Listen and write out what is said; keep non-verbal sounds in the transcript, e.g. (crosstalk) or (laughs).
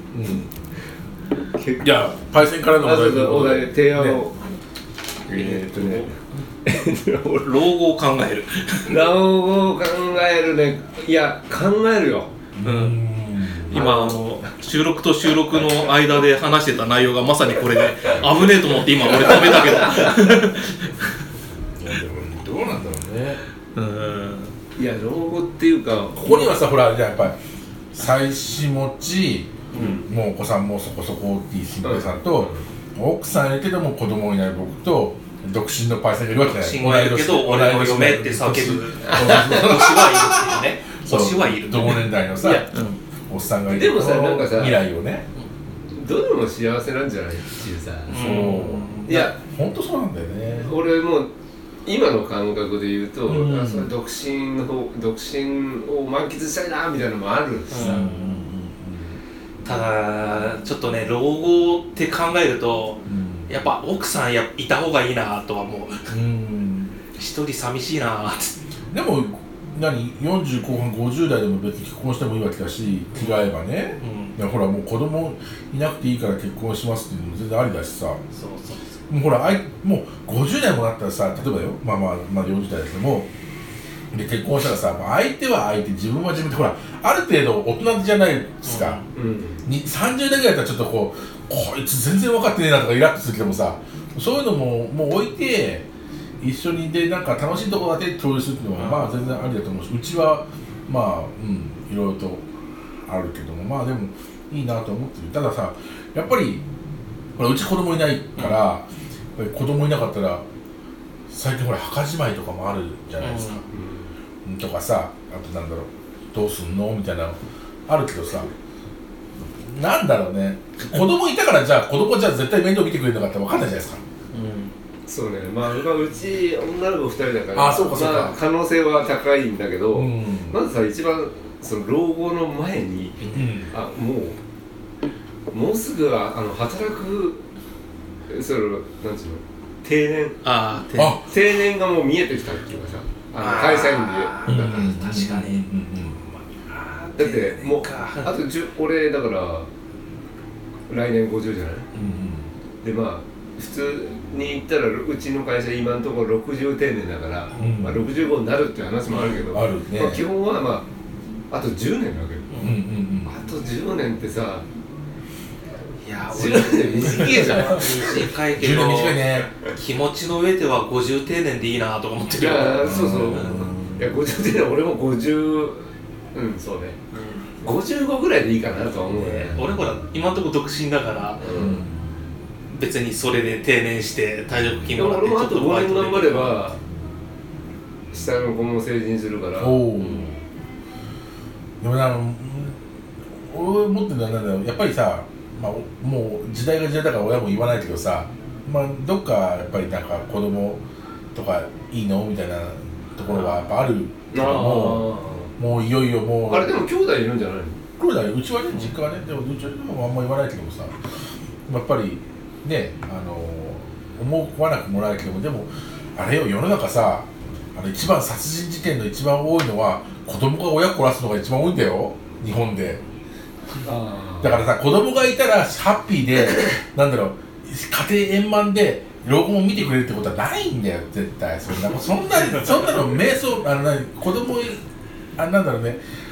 結いや、パイセンからのあそうそうおお題題提案を、えーえっーとと (laughs) ねね老後を考える卵語を考えるねいや考えるようん今あの収録と収録の間で話してた内容がまさにこれで危ねえと思って今俺止めたけどうなんだろうね。どうんいや老後っていうかここにはさ、ほら、じゃあやっぱり、妻子持ち、もうお子さんもそこそこ大きい新平さんと、奥さんいるけども子供いない僕と、独身のパイセンがいるわけじゃない。信がいるけど俺の嫁って叫ぶ推しはいるっていうねそう推しはいる同年代のさいや、おっさんがいるでもさなんかさ未来をね。どれも幸せなんじゃないっていうさそうう。いや、本当そうなんだよね。俺もう今の感覚で言うと、うんあそれ独身の方独身を満喫したいなみたいなのもあるしうさ、んうんただちょっとね老後って考えるとうんやっぱ奥さんやいた方がいいなとは思ううん一人寂しいなってでも何40後半50代でも別に結婚してもいいわけだし着替えばねうんいやほらもう子供いなくていいから結婚しますっていうのも全然ありだしさもそうそううほらあいもう50代もなったらさ例えばよまあまあまあ40代だけどもで結婚したらさ、まあ相手は相手自分は自分ってほらある程度大人じゃないですか、うん、に30代ぐらいだったらちょっとこうこいつ全然分かってねえなとかイラッとするけどもさそういうのももう置いて一緒にでなんか楽しいとこだけ共有するっていうのはうんまあ全然ありだと思うしうちはまあうんいろいろとあるけどもまあでもいいなと思ってるたださやっぱりほらうち子供いないから、やっぱり子供いなかったら最近ほら墓じまいとかもあるじゃないですか、とかさあとなんだろうどうすんのみたいなのあるけどさなんだろうね子供いたからじゃあ子供じゃあ絶対面倒見てくれるのかって分かんないじゃないですかうんそうねまあまあうち女の子2人だからあそうかそうかまあ、可能性は高いんだけど、んまずさ一番その老後の前にうんあもうもうすぐはあの働くそのなんていうの定年あああ定年がもう見えてきたっていうかさあの会社員でだからうん確かにだってもうあと10俺だから来年50じゃないでまあ普通に言ったらうちの会社今のところ60定年だから、んまあ、65になるっていう話もあるけど、あるねまあ、基本はまああと10年なわけようんうんあと10年ってさいや10俺年短いじゃん短いけ10ど年短いね気持ちの上では50定年でいいなとか思っているよやそうそう、うんいや50定年俺も50うんそうね55ぐらいでいいかなとは思うねね俺ほら今んとこ独身だからうん別にそれで定年して退職金でももらっ俺てちょもあっととバイ5ト年で頑張れば下の子も成人するからおおでもなあの俺思ってるのはなんだろうやっぱりさ、まあ、おもう時代が時代だから親も言わないけどさ、まあ、どっかやっぱりなんか子供とかいいのみたいなところはやっぱあるけどももういよいよもうあれでも兄弟いるんじゃないのそうだねうちはね実家はねでもうちはでもあんま言わないけどもさやっぱりねあの思わなくもないけどもでもあれよ世の中さあの一番殺人事件の一番多いのは子供が親殺すのが一番多いんだよ日本であだからさ子供がいたらハッピーでなんだろう家庭円満で老後も見てくれるってことはないんだよ絶対そんなそんなそんなの瞑想あの何子供いあなんだろうね